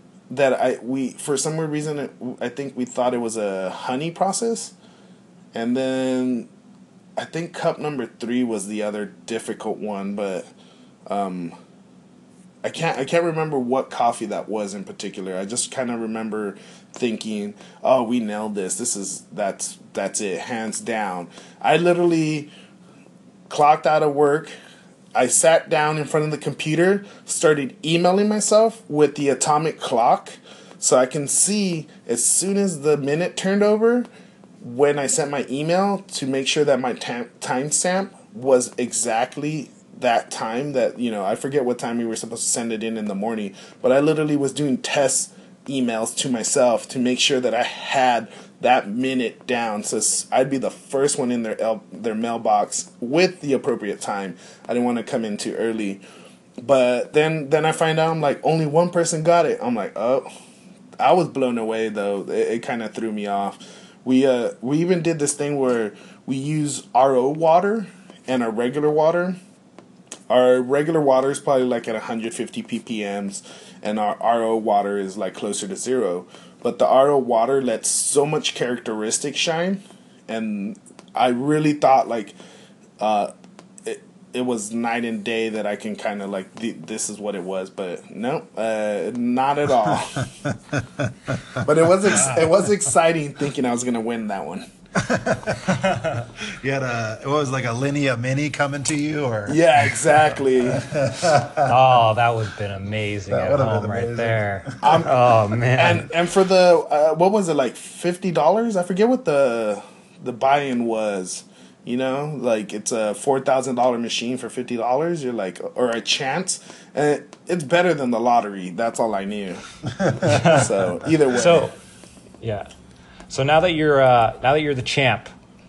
that I we for some weird reason I think we thought it was a honey process, and then I think cup number three was the other difficult one, but um, I can't I can't remember what coffee that was in particular. I just kind of remember thinking, "Oh, we nailed this. This is that's that's it, hands down." I literally clocked out of work I sat down in front of the computer, started emailing myself with the atomic clock so I can see as soon as the minute turned over when I sent my email to make sure that my tam- timestamp was exactly that time that, you know, I forget what time we were supposed to send it in in the morning, but I literally was doing test emails to myself to make sure that I had that minute down. So I'd be the first one in their el- their mailbox with the appropriate time. I didn't want to come in too early. But then then I find out I'm like only one person got it. I'm like, "Oh, I was blown away though. It, it kind of threw me off. We uh we even did this thing where we use RO water and our regular water. Our regular water is probably like at 150 ppms and our RO water is like closer to 0 but the RO water lets so much characteristic shine, and I really thought like uh, it it was night and day that I can kind of like th- this is what it was, but no, uh, not at all. but it was ex- it was exciting thinking I was gonna win that one. you had a it was like a Linea Mini coming to you, or yeah, exactly. oh, that would have been amazing that at home right there. Um, oh man! And and for the uh, what was it like fifty dollars? I forget what the the buy-in was. You know, like it's a four thousand dollar machine for fifty dollars. You're like, or a chance, and it's better than the lottery. That's all I knew. so either way. So, yeah. So now that you're uh, now that you're the champ,